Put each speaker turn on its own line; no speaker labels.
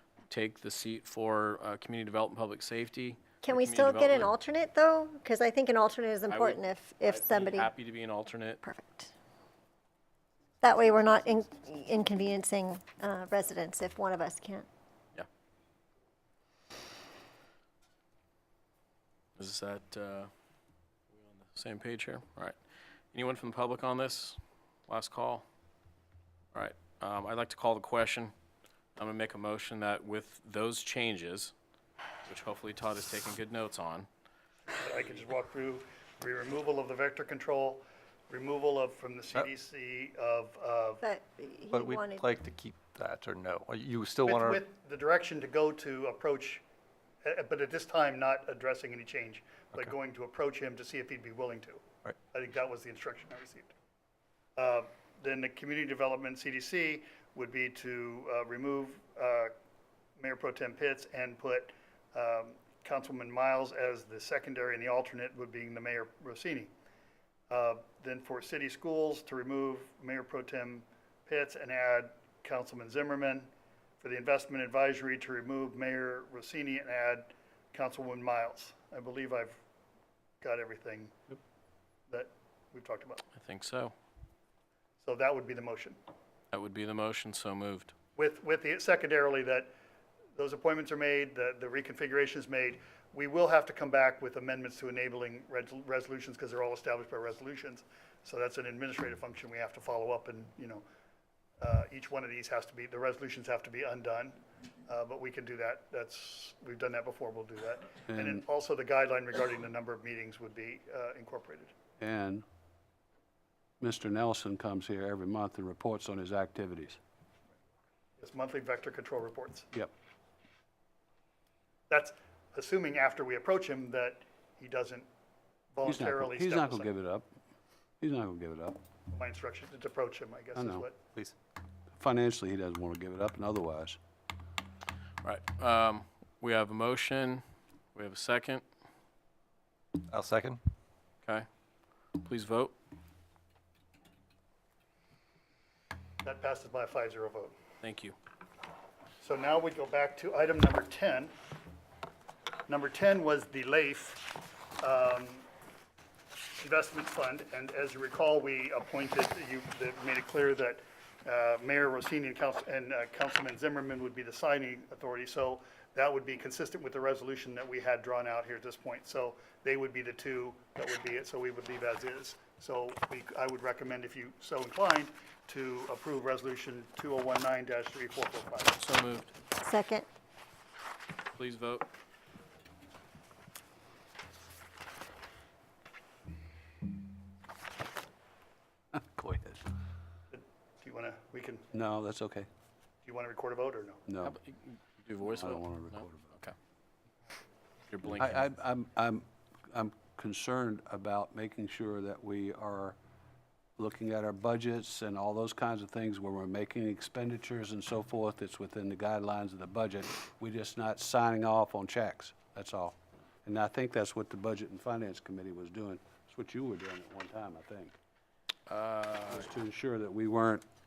take the seat for uh, Community Development, Public Safety.
Can
or
we
community
still get an
development.
alternate, though? Because I think an alternate is
I would-
important if,
I'd
if
be
somebody,
Happy to be an alternate.
perfect. That way, we're not in- inconveniencing uh, residents if one of us can't.
Yeah. Is that, uh, we on the same page here? All right. Anyone from the public on this? Last call? All right, um, I'd like to call the question. I'm gonna make a motion that with those changes, which hopefully Todd has taken good notes on,
I can just walk through, the removal of the vector control, removal of, from the CDC of, of,
But he
but we'd
wanted,
like to keep that or no? Or You still
with,
want
with the direction to go to approach, eh, eh, but at this time, not addressing any change, but going to approach him to see if he'd be willing to.
Right.
I think that was the instruction I received. Uh, Then the community development CDC would be to uh, remove uh, Mayor Pro Tem Pitts and put um, Councilman Miles as the secondary and the alternate would be the Mayor Rossini. Uh, Then for city schools, to remove Mayor Pro Tem Pitts and add Councilman Zimmerman. For the investment advisory, to remove Mayor Rossini and add Councilwoman Miles. I believe I've got everything that we've talked about.
I think so.
So that would be the motion,
That would be the motion, so moved.
with, with the, secondarily, that those appointments are made, the, the reconfiguration is made. We will have to come back with amendments to enabling res- resolutions, because they're all established by resolutions. So that's an administrative function we have to follow up, and, you know, uh, each one of these has to be, the resolutions have to be undone, uh, but we can do that. That's, we've done that before, we'll do that. And then also the guideline regarding the number of meetings would be uh, incorporated.
And Mr. Nelson comes here every month and reports on his activities.
It's monthly vector control reports.
Yep.
That's assuming after we approach him that he doesn't
He's not gonna-
voluntarily
He's
step
not gonna
aside.
give it up. He's not gonna give it up.
My instruction is to approach him, I guess
I
is
know.
what.
please?
Financially, he doesn't wanna give it up, and otherwise.
All right, um, we have a motion, we have a second,
I'll second.
okay? Please vote.
That passes by a five zero vote.
Thank you.
So now we go back to item number ten. Number ten was the LAIF, um, Investment Fund, and as you recall, we appointed, you, that made it clear that, uh, Mayor Rossini and Council, and uh, Councilman Zimmerman would be the signing authority, so that would be consistent with the resolution that we had drawn out here at this point, so they would be the two, that would be it, so we would leave as is. So we, I would recommend, if you so inclined, to approve resolution two oh one nine three four four five.
So moved.
second,
Please vote.
Go ahead.
Do you want to, we can, do
No, that's okay.
you want to record a vote or no?
No,
Do voice
Um, I
vote?
don't wanna
No?
record it.
Okay. You're blinking.
I, I- I'm, I'm, I'm concerned about making sure that we are looking at our budgets and all those kinds of things where we're making expenditures and so forth. It's within the guidelines of the budget. We're just not signing off on checks, that's all. And I think that's what the Budget and Finance Committee was doing. It's what you were doing at one time, I think. Was to ensure that we weren't,